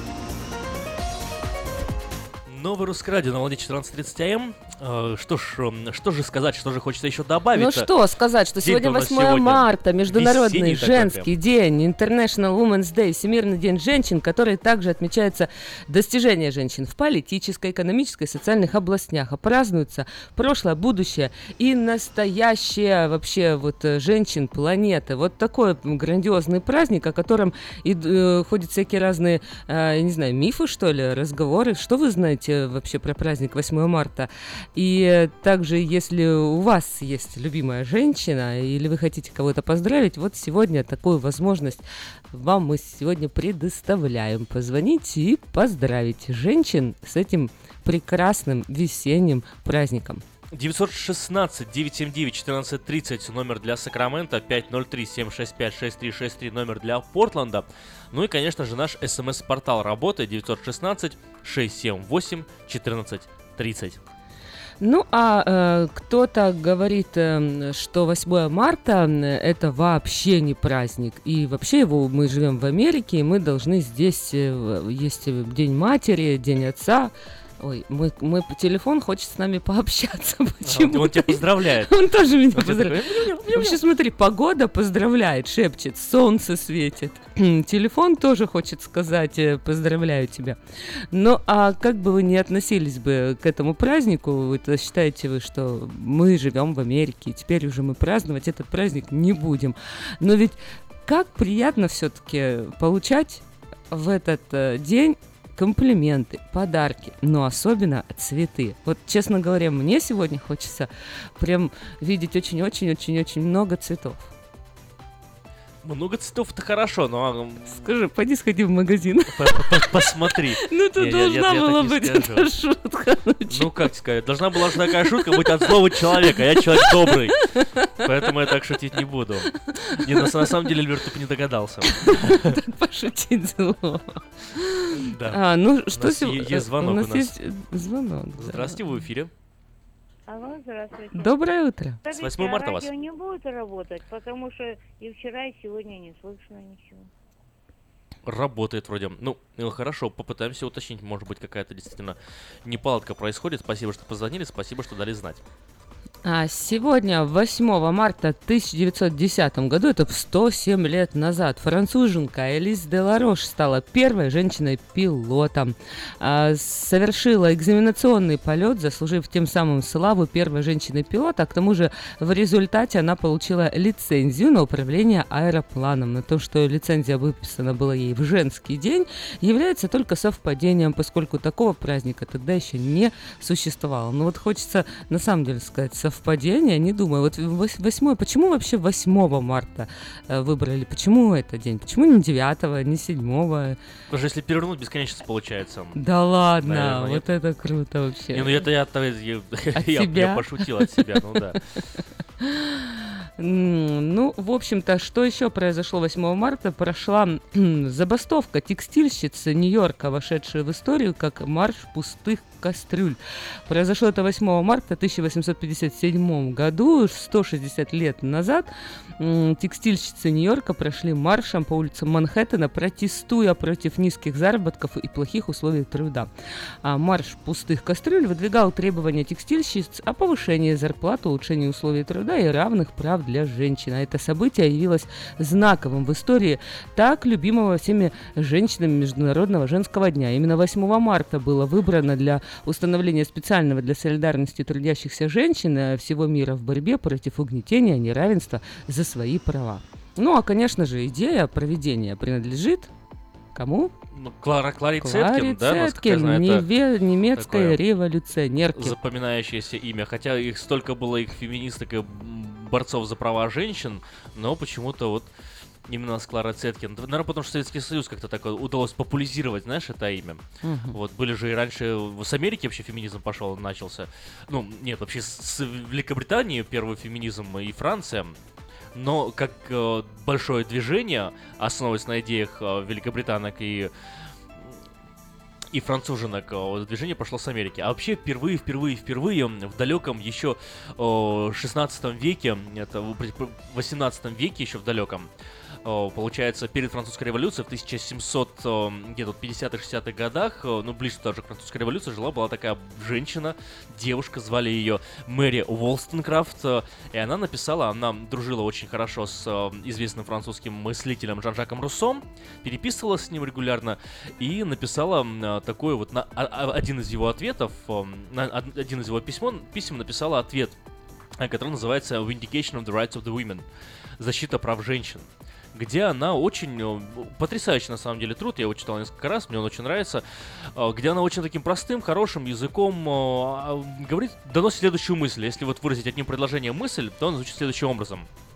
Новый русский радио на волне 14.30 АМ. Что ж, что же сказать, что же хочется еще добавить? Ну что сказать, что сегодня 8 марта, Международный женский день, International Women's Day, Всемирный день женщин, который также отмечается достижения женщин в политической, экономической, социальных областях. А празднуется прошлое, будущее и настоящее вообще вот э, женщин планеты. Вот такой грандиозный праздник, о котором и, э, ходят всякие разные, э, я не знаю, мифы, что ли, разговоры. Что вы знаете вообще про праздник 8 марта? И э, также, если у вас есть любимая женщина, или вы хотите кого-то поздравить, вот сегодня такую возможность вам мы сегодня предоставляем позвонить и поздравить женщин с этим прекрасным весенним праздником. 916-979-1430 номер для Сакрамента, 503-765-6363 номер для Портленда. Ну и, конечно же, наш смс-портал работает 916-678-1430. Ну, а э, кто-то говорит, э, что 8 марта э, это вообще не праздник. И вообще его мы живем в Америке, и мы должны здесь э, есть День матери, День отца. Ой, мой, мой телефон хочет с нами пообщаться. Почему? он тебя поздравляет. Он тоже меня Он поздравляет. Вообще, смотри, погода поздравляет, шепчет, солнце светит. Телефон тоже хочет сказать э, «поздравляю тебя». Ну, а как бы вы ни относились бы к этому празднику, вы считаете вы, что мы живем в Америке, и теперь уже мы праздновать этот праздник не будем. Но ведь как приятно все-таки получать в этот э, день комплименты, подарки, но особенно цветы. Вот, честно говоря, мне сегодня хочется прям видеть очень-очень-очень-очень много цветов. Много цветов это хорошо, но... Скажи, пойди сходи в магазин. Посмотри. Ну, я- должна была быть эта шутка. Ну, как сказать, должна была же такая шутка быть от злого человека, а я человек добрый. Поэтому я так шутить не буду. Не, на, на самом деле Альберт тупо не догадался. Так пошутить зло. Да. А, ну, что нас сего- е- есть звонок у нас есть э, звонок. Здравствуйте, вы в эфире. Алло, здравствуйте. Доброе утро. С 8 марта а вас. радио не будет работать, потому что и вчера, и сегодня не слышно ничего. Работает вроде. Ну, ну, хорошо, попытаемся уточнить. Может быть, какая-то действительно неполадка происходит. Спасибо, что позвонили, спасибо, что дали знать. А сегодня, 8 марта 1910 году, это 107 лет назад, француженка Элис де Ларош стала первой женщиной-пилотом. А, совершила экзаменационный полет, заслужив тем самым славу первой женщины-пилота. К тому же в результате она получила лицензию на управление аэропланом. Но то, что лицензия выписана была ей в женский день, является только совпадением, поскольку такого праздника тогда еще не существовало. Но вот хочется на самом деле сказать совпадение, не думаю. Вот вось- восьмое, почему вообще 8 марта э, выбрали? Почему этот день? Почему не 9, не 7? Потому что если перевернуть, бесконечность получается. Да ладно, Наверное, нет? вот это круто вообще. Не, ну это я, я, я, я- я пошутил от себя, ну да. Ну, в общем-то, что еще произошло 8 марта? Прошла забастовка текстильщицы Нью-Йорка, вошедшая в историю как марш пустых кастрюль. Произошло это 8 марта 1857 году, 160 лет назад. Текстильщицы Нью-Йорка прошли маршем по улицам Манхэттена, протестуя против низких заработков и плохих условий труда. А марш пустых кастрюль выдвигал требования текстильщиц о повышении зарплат, улучшении условий труда и равных прав для женщин. А это событие явилось знаковым в истории так любимого всеми женщинами Международного женского дня. Именно 8 марта было выбрано для установления специального для солидарности трудящихся женщин э, всего мира в борьбе против угнетения, неравенства за свои права. Ну, а, конечно же, идея проведения принадлежит кому? Ну, Клара, Кларе Цеткин, да, Цеткин, знаю, неве- немецкой такое революционерки. запоминающееся имя. Хотя их столько было, их феминисток и борцов за права женщин, но почему-то вот именно с Клара Цеткин. Наверное, потому что Советский Союз как-то так удалось популяризировать, знаешь, это имя. Мгм. Вот, были же и раньше, с Америки вообще феминизм пошел, начался. Ну, нет, вообще с Великобритании первый феминизм и Франция. Но как э, большое движение, основываясь на идеях э, великобританок и и француженок э, движение пошло с Америки. А вообще впервые, впервые, впервые в далеком еще э, 16 веке, это в 18 веке еще в далеком, э, получается, перед французской революцией в 1700, э, где-то вот 50-х, 60-х годах, ну, ближе даже к французской революции, жила была такая женщина, девушка, звали ее Мэри Уолстонкрафт, и она написала, она дружила очень хорошо с известным французским мыслителем Жан-Жаком Руссо, переписывалась с ним регулярно и написала такой вот, на, а- а- один из его ответов, э, на од- один из его письмон, писем написала ответ, э, который называется Vindication of the Rights of the Women, защита прав женщин где она очень э, потрясающий на самом деле труд, я его читал несколько раз, мне он очень нравится, э, где она очень таким простым, хорошим языком говорит, доносит следующую мысль. Если вот выразить одним предложением мысль, то она звучит следующим образом.